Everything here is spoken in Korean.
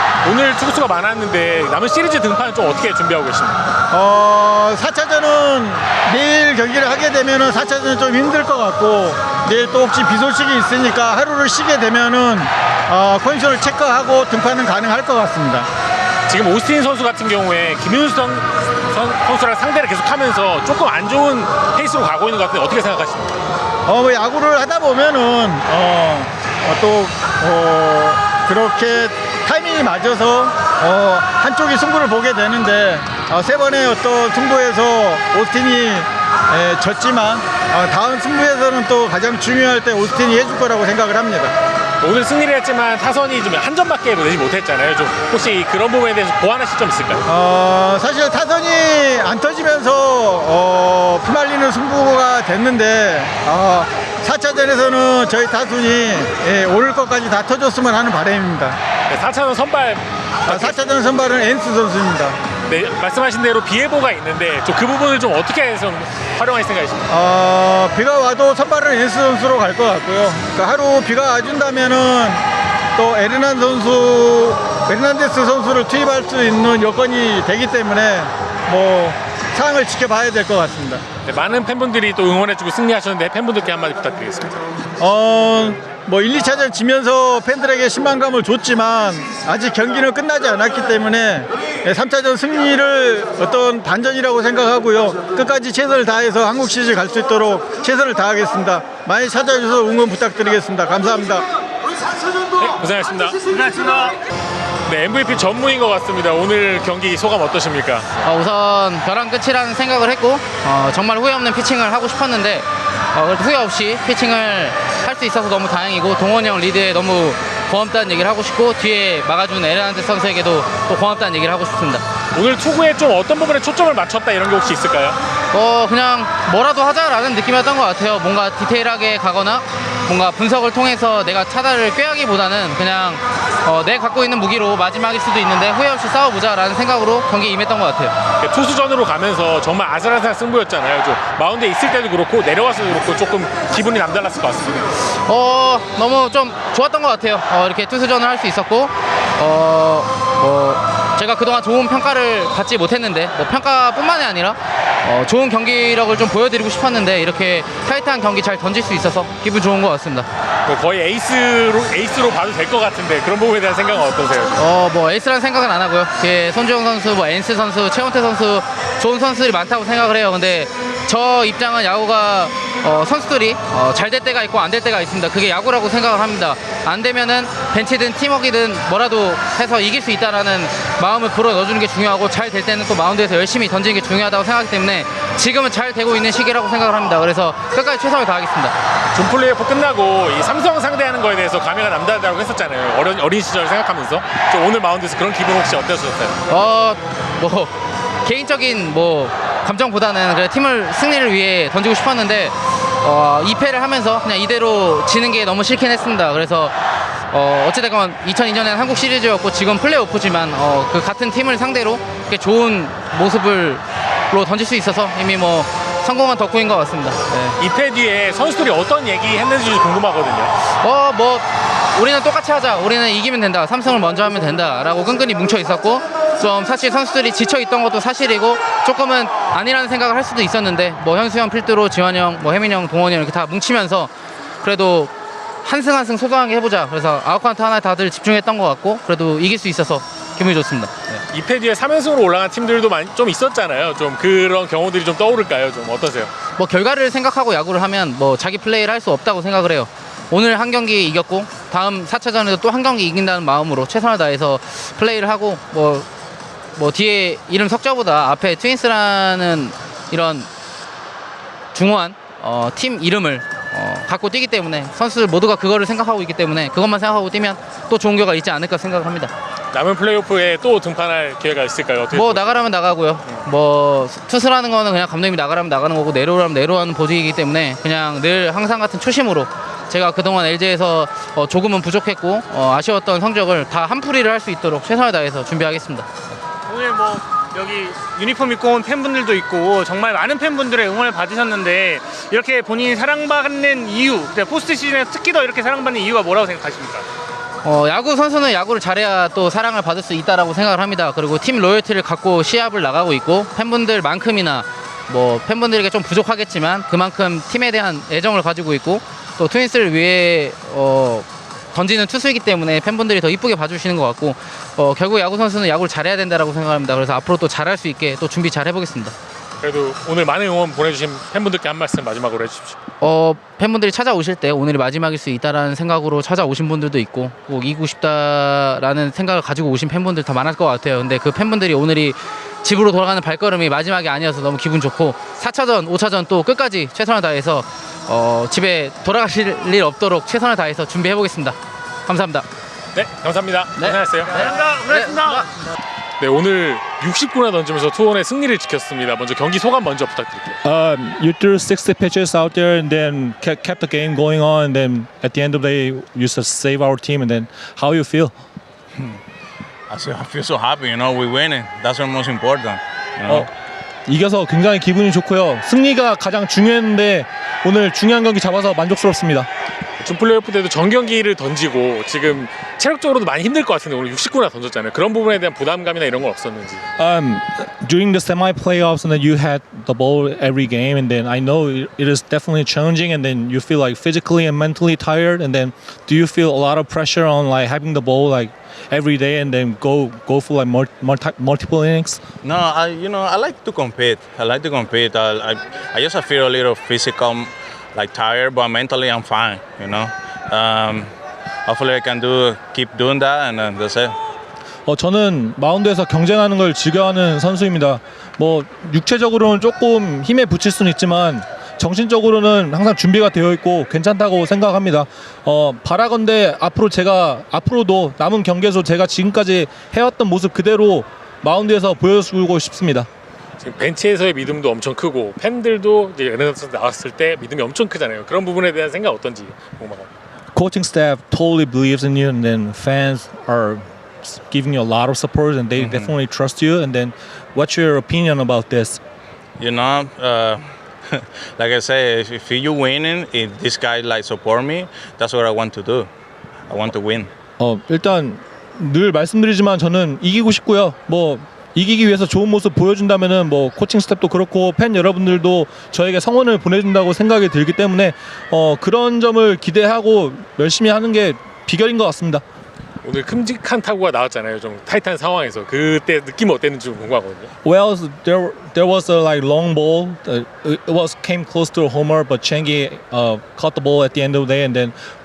오늘 투구수가 많았는데 남은 시리즈 등판은 좀 어떻게 준비하고 계십니까? 어, 4차전은 내일 경기를 하게 되면은 4차전은 좀 힘들 것 같고 내일 또 혹시 비 소식이 있으니까 하루를 쉬게 되면은 어, 컨디션을 체크하고 등판은 가능할 것 같습니다. 지금 오스틴 선수 같은 경우에 김윤수 선, 선- 선수랑 상대를 계속하면서 조금 안 좋은 페이스로 가고 있는 것 같은데 어떻게 생각하십니까? 어, 뭐 야구를 하다 보면은 어, 어, 또 어, 그렇게 타이밍이 맞아서 어, 한쪽이 승부를 보게 되는데 어, 세 번의 어떤 승부에서 오스틴이 에, 졌지만 어, 다음 승부에서는 또 가장 중요할 때 오스틴이 해줄 거라고 생각을 합니다. 오늘 승리를 했지만 타선이 좀 한 점밖에 내지 못했잖아요. 좀 혹시 그런 부분에 대해서 보완하실 점 있을까요? 어, 사실 타선이 안 터지면서 어, 피말리는 승부가 됐는데 어, 4차전에서는 저희 타순이 예, 오를 것까지 다 터졌으면 하는 바람입니다. 네, 4차전 선발 아, 4차전 선발은 엔스 선수입니다. 네, 말씀하신 대로 비예보가 있는데 좀 그 부분을 좀 어떻게 해서 활용할 생각이십니까? 어, 비가 와도 선발은 엔스 선수로 갈 것 같고요. 그러니까 하루 비가 와준다면은 또 에르난 선수, 에르난데스 선수를 투입할 수 있는 여건이 되기 때문에 뭐 상황을 지켜봐야 될 것 같습니다. 네, 많은 팬분들이 또 응원해주고 승리하셨는데 팬분들께 한마디 부탁드리겠습니다. 어, 뭐 1, 2차전 지면서 팬들에게 신망감을 줬지만 아직 경기는 끝나지 않았기 때문에 3차전 승리를 어떤 반전이라고 생각하고요. 끝까지 최선을 다해서 한국 시리즈 갈 수 있도록 최선을 다하겠습니다. 많이 찾아주셔서 응원 부탁드리겠습니다. 감사합니다. 네, 고생하셨습니다. 고생하셨습니다. 네, MVP 전무인 것 같습니다. 오늘 경기 소감 어떠십니까? 어, 우선 벼랑 끝이라는 생각을 했고 어, 정말 후회 없는 피칭을 하고 싶었는데 어, 후회 없이 피칭을 할 수 있어서 너무 다행이고 동원이 형 리드에 너무 고맙다는 얘기를 하고 싶고 뒤에 막아준 에르난데 선수에게도 또 고맙다는 얘기를 하고 싶습니다. 오늘 투구에 좀 어떤 부분에 초점을 맞췄다 이런 게 혹시 있을까요? 어 그냥 뭐라도 하자라는 느낌이었던 것 같아요. 뭔가 디테일하게 가거나 뭔가 분석을 통해서 내가 차다를 꾀하기보다는 그냥 어, 내 갖고 있는 무기로 마지막일 수도 있는데 후회 없이 싸워보자라는 생각으로 경기에 임했던 것 같아요. 투수전으로 가면서 정말 아슬아슬한 승부였잖아요. 좀 마운드에 있을 때도 그렇고 내려왔을 때도 그렇고 조금 기분이 남달랐을 것 같습니다. 어 너무 좀 좋았던 것 같아요. 어, 이렇게 투수전을 할 수 있었고 어 뭐 제가 그동안 좋은 평가를 받지 못했는데 뭐 평가뿐만이 아니라 어, 좋은 경기력을 좀 보여드리고 싶었는데 이렇게 타이트한 경기 잘 던질 수 있어서 기분 좋은 것 같습니다. 뭐 거의 에이스로 에이스로 봐도 될 것 같은데 그런 부분에 대한 생각은 어떠세요? 어 뭐 에이스라는 생각은 안 하고요. 그 손주영 선수, 뭐 엔스 선수, 최원태 선수 좋은 선수들이 많다고 생각을 해요. 근데 저 입장은 야구가 어, 선수들이 어, 잘 될 때가 있고 안 될 때가 있습니다. 그게 야구라고 생각을 합니다. 안 되면은 벤치든 팀워크든 뭐라도 해서 이길 수 있다라는 마음을 불어 넣어주는 게 중요하고 잘 될 때는 또 마운드에서 열심히 던지는 게 중요하다고 생각하기 때문에 지금은 잘 되고 있는 시기라고 생각을 합니다. 그래서 끝까지 최선을 다하겠습니다. 준 플레이오프 끝나고 이 삼성 상대하는 거에 대해서 감회가 남다르다고 했었잖아요. 어린 어린 시절 생각하면서 좀 오늘 마운드에서 그런 기분 혹시 어떠셨어요? 어, 뭐 개인적인 뭐 감정보다는 그래 팀을 승리를 위해 던지고 싶었는데 어, 2패를 하면서 그냥 이대로 지는 게 너무 싫긴 했습니다. 그래서 어, 어찌됐건 2002년에는 한국 시리즈였고 지금 플레이오프지만 어, 그 같은 팀을 상대로 좋은 모습을 로 던질 수 있어서 이미 뭐 성공한 덕후인 것 같습니다. 네. 2패 뒤에 선수들이 어떤 얘기 했는지 궁금하거든요. 어, 뭐 우리는 똑같이 하자. 우리는 이기면 된다. 삼성을 먼저 하면 된다라고 끈끈이 뭉쳐 있었고 좀 사실 선수들이 지쳐 있던 것도 사실이고 조금은 아니라는 생각을 할 수도 있었는데 뭐 현수 형, 필두로, 지환 형, 뭐 혜민 형, 동원이 형 이렇게 다 뭉치면서 그래도 한승 한승 소소하게 해보자. 그래서 아웃카운트 하나에 다들 집중했던 것 같고 그래도 이길 수 있어서 기분이 좋습니다. 네. 2패 뒤에 3연승으로 올라간 팀들도 많이 좀 있었잖아요. 좀 그런 경우들이 좀 떠오를까요? 좀 어떠세요? 뭐 결과를 생각하고 야구를 하면 뭐 자기 플레이를 할 수 없다고 생각을 해요. 오늘 한 경기 이겼고 다음 4차전에도 또 한 경기 이긴다는 마음으로 최선을 다해서 플레이를 하고 뭐 뭐 뒤에 이름 석자보다 앞에 트윈스라는 이런 중후한 어, 팀 이름을 어, 갖고 뛰기 때문에 선수들 모두가 그거를 생각하고 있기 때문에 그것만 생각하고 뛰면 또 좋은 결과 있지 않을까 생각합니다. 남은 플레이오프에 또 등판할 기회가 있을까요? 어떻게 뭐? 나가라면 나가고요. 뭐 투수라는 거는 그냥 감독님이 나가라면 나가는 거고 내려오라면 내려오는 보직이기 때문에 그냥 늘 항상 같은 초심으로 제가 그동안 LG에서 어, 조금은 부족했고 어, 아쉬웠던 성적을 다 한풀이를 할 수 있도록 최선을 다해서 준비하겠습니다. 오늘 뭐 여기 유니폼 입고 온 팬분들도 있고 정말 많은 팬분들의 응원을 받으셨는데 이렇게 본인이 사랑받는 이유, 그때 포스트 시즌에 특히 더 이렇게 사랑받는 이유가 뭐라고 생각하십니까? 어, 야구 선수는 야구를 잘해야 또 사랑을 받을 수 있다라고 생각을 합니다. 그리고 팀 로열티를 갖고 시합을 나가고 있고 팬분들만큼이나 뭐 팬분들에게 좀 부족하겠지만 그만큼 팀에 대한 애정을 가지고 있고 또 트윈스를 위해 어, 던지는 투수이기 때문에 팬분들이 더 이쁘게 봐주시는 것 같고 어, 결국 야구 선수는 야구를 잘해야 된다라고 생각합니다. 그래서 앞으로 또 잘할 수 있게 또 준비 잘 해보겠습니다. 그래도 오늘 많은 응원 보내주신 팬분들께 한 말씀 마지막으로 해주십시오. 어, 팬분들이 찾아오실 때 오늘이 마지막일 수 있다라는 생각으로 찾아오신 분들도 있고 꼭 이기고 싶다라는 생각을 가지고 오신 팬분들 더 많을 것 같아요. 근데 그 팬분들이 오늘이 집으로 돌아가는 발걸음이 마지막이 아니어서 너무 기분 좋고 4차전, 5차전 또 끝까지 최선을 다해서 어, 집에 돌아가실 일 없도록 최선을 다해서 준비해 보겠습니다. 감사합니다. 네, 감사합니다. 네. 고생하셨어요. 감사합니다. 고맙습니다. 네, 오늘 60구나 던지면서 투혼의 승리를 지켰습니다. 먼저 경기 소감 먼저 부탁드릴게요. Um, you threw 60 pitches out there and then kept, kept the game going on. And then at the end of the day, you just save our team. And then how you feel? I feel, I feel so happy, you know, we winning. That's what most important, you know. 어, 이겨서 굉장히 기분이 좋고요. 승리가 가장 중요했는데 오늘 중요한 경기 잡아서 만족스럽습니다. 준 플레이오프 때도 전 경기를 던지고 지금 체력적으로도 많이 힘들 것 같은데 오늘 69나 던졌잖아요. 그런 부분에 대한 부담감이나 이런 건 없었는지. Um, during the semi playoffs, and then you had the ball every game, and then I know it is definitely challenging, and then you feel like physically and mentally tired, and then do you feel a lot of pressure on like having the ball like every day, and then go go for like multi, multiple innings? No, I you know I like to compete. I like to compete. I I, I just feel a little physical, like tired, but mentally I'm fine. You know. Um, hopefully I can do, keep doing that, and uh, that's it. 어, 저는 마운드에서 경쟁하는 걸 즐겨하는 선수입니다. 뭐 육체적으로는 조금 힘에 부칠 수는 있지만 정신적으로는 항상 준비가 되어 있고 괜찮다고 생각합니다. 어, 바라건대 앞으로 제가 앞으로도 남은 경기에서 제가 지금까지 해왔던 모습 그대로 마운드에서 보여주고 싶습니다. 지금 벤치에서의 믿음도 엄청 크고 팬들도 이제 에르난데스 나왔을 때 믿음이 엄청 크잖아요. 그런 부분에 대한 생각 어떤지 궁금합니다. coaching staff totally believes in you, and then fans are giving you a lot of support, and they mm-hmm. definitely trust you. And then, what's your opinion about this? You know, uh, like I say, if, if you winning, if this guy like support me, that's what I want to do. I want to win. 어 일단 늘 말씀드리지만 저는 이기고 싶고요. 뭐 이기기 위해서 좋은 모습 보여준다면은 뭐 코칭 스텝도 그렇고 팬 여러분들도 저에게 성원을 보내준다고 생각이 들기 때문에 어 그런 점을 기대하고 열심히 하는 게 비결인 것 같습니다. 오늘 큼직한 타구가 나왔잖아요. 좀 타이트한 상황에서 그때 느낌 어땠는지 좀 궁금하거든요. Well, there there was a like long ball. Uh, it was came close to a homer, but Chengi uh, caught the ball at the end of the day. And then,